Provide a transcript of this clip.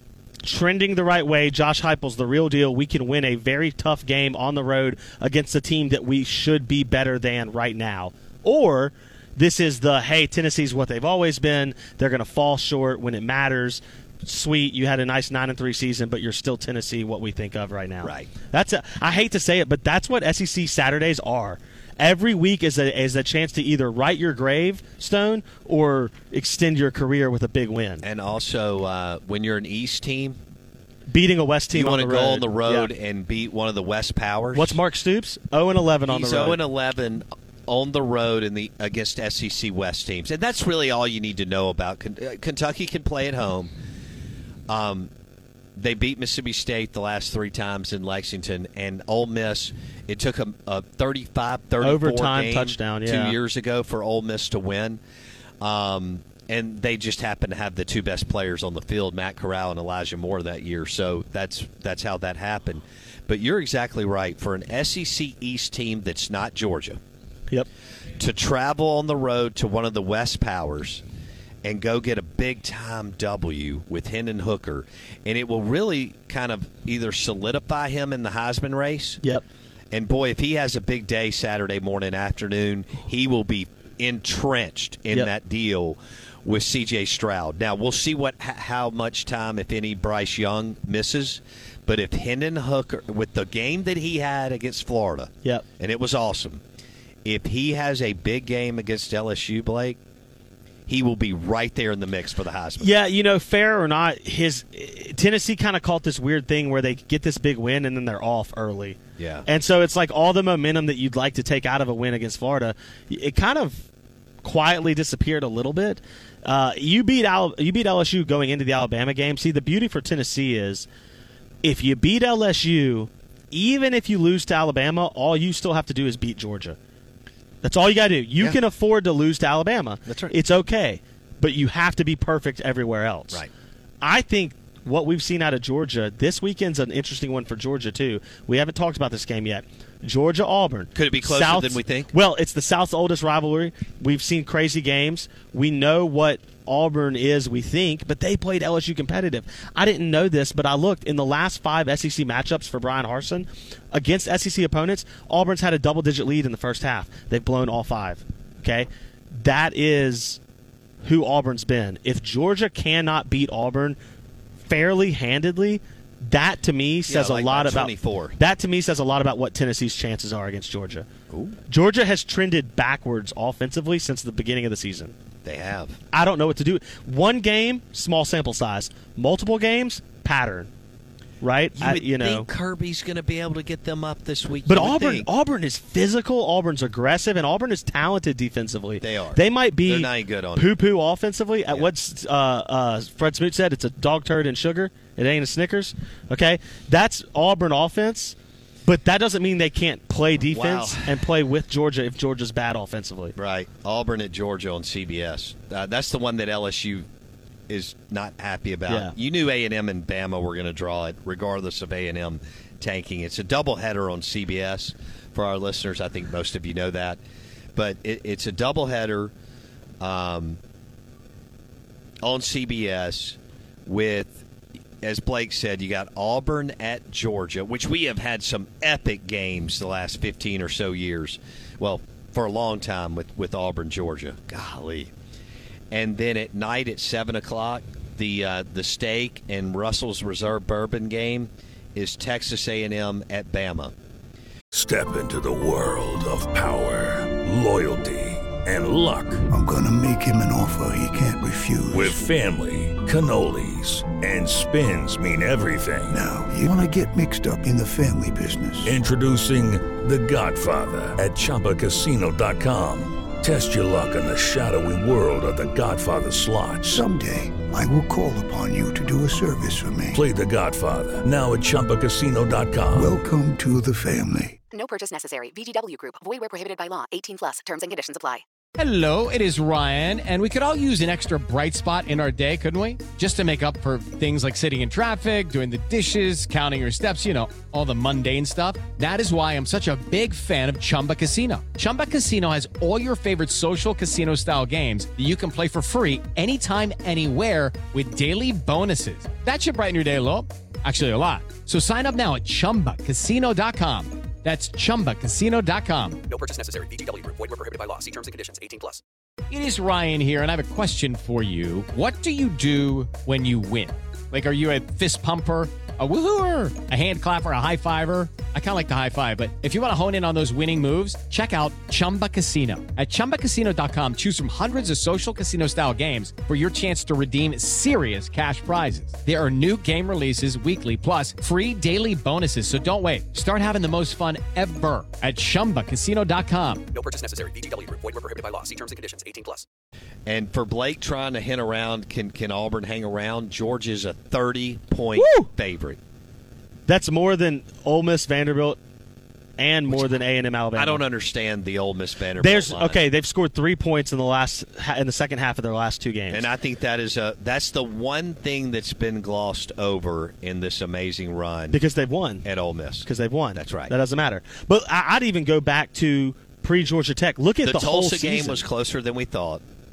trending the right way. Josh Heupel's the real deal. We can win a very tough game on the road against a team that we should be better than right now, or." This is the hey, Tennessee's what they've always been. They're going to fall short when it matters. Sweet, you had a nice nine and three season, but you're still Tennessee. What we think of right now, Right. That's a, I hate to say it, but that's what SEC Saturdays are. Every week is a is a chance to either write your gravestone or extend your career with a big win. And also, uh, when you're an East team, Beating a West team you want to go on the road Yeah. and beat one of the West Powers. What's Mark Stoops? 0 and 11 on He's the road. 0 and 11 on the road in the against SEC West teams, and that's really all you need to know about. Uh, Kentucky can play at home. Um, they beat Mississippi State the last three times in Lexington, and Ole Miss. It took a, a 35 34 Overtime touchdown, yeah. two years ago for Ole Miss to win. Um, and they just happened to have the two best players on the field, Matt Corral and Elijah Moore, that year. So that's that's how that happened. But you're exactly right. For an SEC East team that's not Georgia, Yep. to travel on the road to one of the West Powers and go get a big time W with Hendon Hooker, and it will really kind of either solidify him in the Heisman race. Yep. And boy, if he has a big day Saturday morning, afternoon, he will be entrenched in Yep. that deal with C.J. Stroud. Now we'll see what how much time, if any, Bryce Young misses. But if Hendon Hooker, with the game that he had against Florida, Yep. and it was awesome. If he has a big game against LSU, Blake, he will be right there in the mix for the Heisman. Yeah, you know, fair or not, his Tennessee kind of caught this weird thing where they get this big win and then they're off early. Yeah. And so it's like all the momentum that you'd like to take out of a win against Florida, it kind of quietly disappeared a little bit. Uh, you beat Al- you beat LSU going into the Alabama game. See, the beauty for Tennessee is if you beat LSU, even if you lose to Alabama, all you still have to do is beat Georgia. That's all you got to do. You Yeah. can afford to lose to Alabama. That's right. It's okay, but you have to be perfect everywhere else. Right. I think what we've seen out of Georgia this weekend's an interesting one for Georgia too. We haven't talked about this game yet. Georgia Auburn. Could it be closer South's- than we think? Well, it's the South's oldest rivalry. We've seen crazy games. We know what Auburn is, we think, but they played LSU competitive. I didn't know this, but I looked in the last five SEC matchups for Bryan Harsin against SEC opponents. Auburn's had a double digit lead in the first half. They've blown all five. Okay? That is who Auburn's been. If Georgia cannot beat Auburn fairly handedly, that to me says like a lot about that to me says a lot about what Tennessee's chances are against Georgia. Georgia has trended backwards offensively since the beginning of the season. They have. I don't know what to do. One game, small sample size. Multiple games, pattern. Right? You I- you know. think Kirby's going to be able to get them up this week. But Auburn, think. Auburn is physical. Auburn's aggressive, and Auburn is talented defensively. They are. They might be They're not good on it. poo poo offensively. At Yeah. what's uh, uh, Fred Smoot said, it's a dog turd and sugar. It ain't a Snickers. Okay, that's Auburn offense. But that doesn't mean they can't play defense Wow. and play with Georgia if Georgia's bad offensively. Right. Auburn at Georgia on CBS. Uh, that's the one that LSU is not happy about. Yeah. You knew A&M and Bama were going to draw it regardless of A&M tanking. It's a doubleheader on CBS for our listeners. I think most of you know that. But it, it's a doubleheader um, on CBS with as Blake said, you got Auburn at Georgia, which we have had some epic games the last 15 or so years. Well, for a long time with, with Auburn, Georgia. Golly. And then at night at 7 o'clock, the, uh, the steak and Russell's Reserve Bourbon game is Texas A&M at Bama. Step into the world of power, loyalty, and luck. I'm gonna make him an offer he can't refuse. With family, cannolis, and spins mean everything. Now, you wanna get mixed up in the family business. Introducing The Godfather at ChumbaCasino.com. Test your luck in the shadowy world of The Godfather slot. Someday, I will call upon you to do a service for me. Play The Godfather now at ChumbaCasino.com. Welcome to the family. No purchase necessary. VGW Group. Void where prohibited by law. 18 plus. Terms and conditions apply. Hello, it is Ryan, and we could all use an extra bright spot in our day, couldn't we? Just to make up for things like sitting in traffic, doing the dishes, counting your steps, you know, all the mundane stuff. That is why I'm such a big fan of Chumba Casino. Chumba Casino has all your favorite social casino style games that you can play for free anytime, anywhere with daily bonuses. That should brighten your day a little. Actually, a lot. So sign up now at chumbacasino.com. That's chumbacasino.com. No purchase necessary. Group. Void were prohibited by law. See terms and conditions. 18 plus. It is Ryan here, and I have a question for you. What do you do when you win? Like, are you a fist pumper? A woohooer, a hand clapper, a high fiver. I kind of like the high five, but if you want to hone in on those winning moves, check out Chumba Casino. At ChumbaCasino.com, choose from hundreds of social casino style games for your chance to redeem serious cash prizes. There are new game releases weekly, plus free daily bonuses. So don't wait. Start having the most fun ever at ChumbaCasino.com. No purchase necessary. Group. Void were prohibited by law. See terms and conditions. 18 plus. And for Blake trying to hint around, can can Auburn hang around? Georgia's a thirty point favorite. That's more than Ole Miss, Vanderbilt, and more than A and M, Alabama. I don't understand the Ole Miss Vanderbilt. There's line. okay. They've scored three points in the last in the second half of their last two games. And I think that is a that's the one thing that's been glossed over in this amazing run because they've won at Ole Miss. because they've won. That's right. That doesn't matter. But I, I'd even go back to pre Georgia Tech. Look at the, the, whole Tulsa game was closer than we thought,